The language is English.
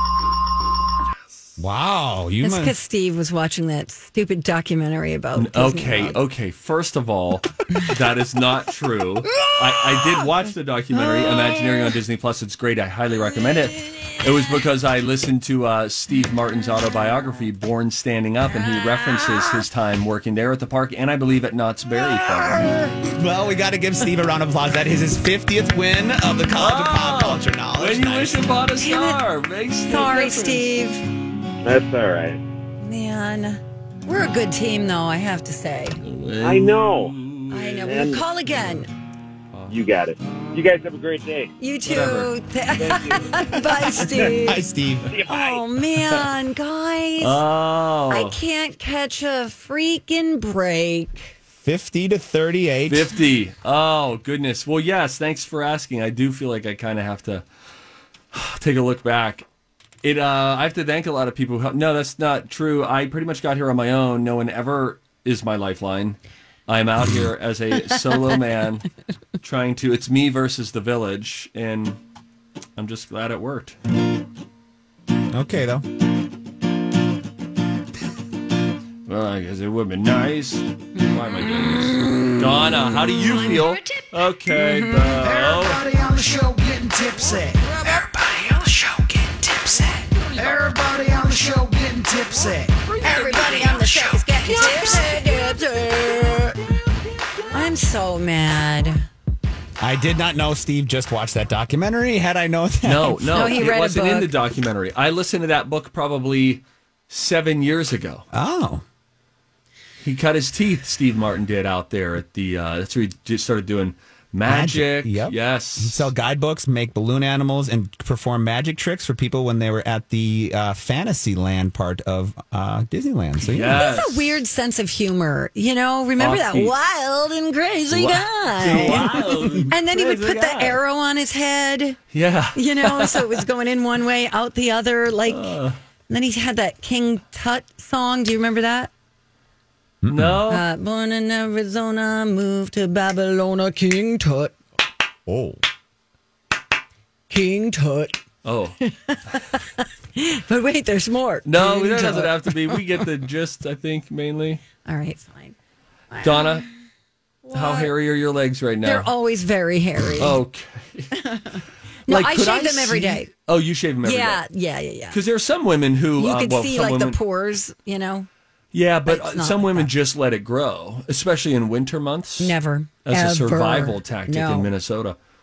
Wow. You That's must. because Steve was watching that stupid documentary about. Disney Okay, World. okay. First of all, that is not true. I, I did watch the documentary Imagineering on Disney Plus. It's great. I highly recommend it. It was because I listened to uh, Steve Martin's autobiography, Born Standing Up, and he references his time working there at the park and I believe at Knott's Berry Farm. Well, we got to give Steve a round of applause. That is his 50th win of the College of Pop Oh. Culture Knowledge. When you wish upon Damn a it. star, makes no Sorry, difference. Steve. That's all right. Man, we're a good team, though. I have to say. I know. I know. And- We'll call again. You got it. You guys have a great day. You Whatever. too. Bye, Steve. Hi, Steve. Oh man, guys, Oh. I can't catch a freaking break. 50 to 38. 50. Oh, goodness. Well, yes, thanks for asking. I do feel like I kind of have to take a look back. It uh, I have to thank a lot of people who helped. No, that's not true. I pretty much got here on my own. No one ever is my lifeline. I'm out here as a solo man trying to it's me versus the village and I'm just glad it worked. Okay, though. Well, I guess it would be nice. Why am I doing this? Donna, how do you feel? Okay, bro. Everybody on the show getting tipsy. Everybody on the show getting tipsy. Everybody on the show getting tipsy. Everybody on the show is getting I'm so mad. I did not know Steve just watched that documentary. Had I known that. No, no, No, he it read a wasn't in book. the documentary. I listened to that book probably seven years ago. Oh. He cut his teeth. Steve Martin did out there at the. Uh, that's where he just started doing magic. Yep. Yes. Sell guidebooks, make balloon animals, and perform magic tricks for people when they were at the uh, Fantasyland part of uh, Disneyland. So yeah. Yes. It's a weird sense of humor, you know. Remember that Off-key. wild and crazy Wi- guy. Wild And then he would crazy put guy. the arrow on his head, Yeah. you know, so it was going in one way, out the other. Like, Uh. and then he had that King Tut song. Do you remember that? No. Uh, born in Arizona, moved to Babylon, King Tut, Oh. King Tut. oh. But wait, there's more. No, King that Tut. doesn't have to be. We get the gist, I think, mainly. All right, fine. Donna, how hairy are your legs right now? They're always very hairy. Oh, okay. No, Like, I could shave them every see- day. Oh, you shave them every day. yeah, yeah, yeah, yeah. Because there are some women who You uh, could well, see some like women, the pores, you know. Yeah, but It's uh, not some like women that. just let it grow, especially in winter months. Never. As a Ever. survival tactic No. in Minnesota.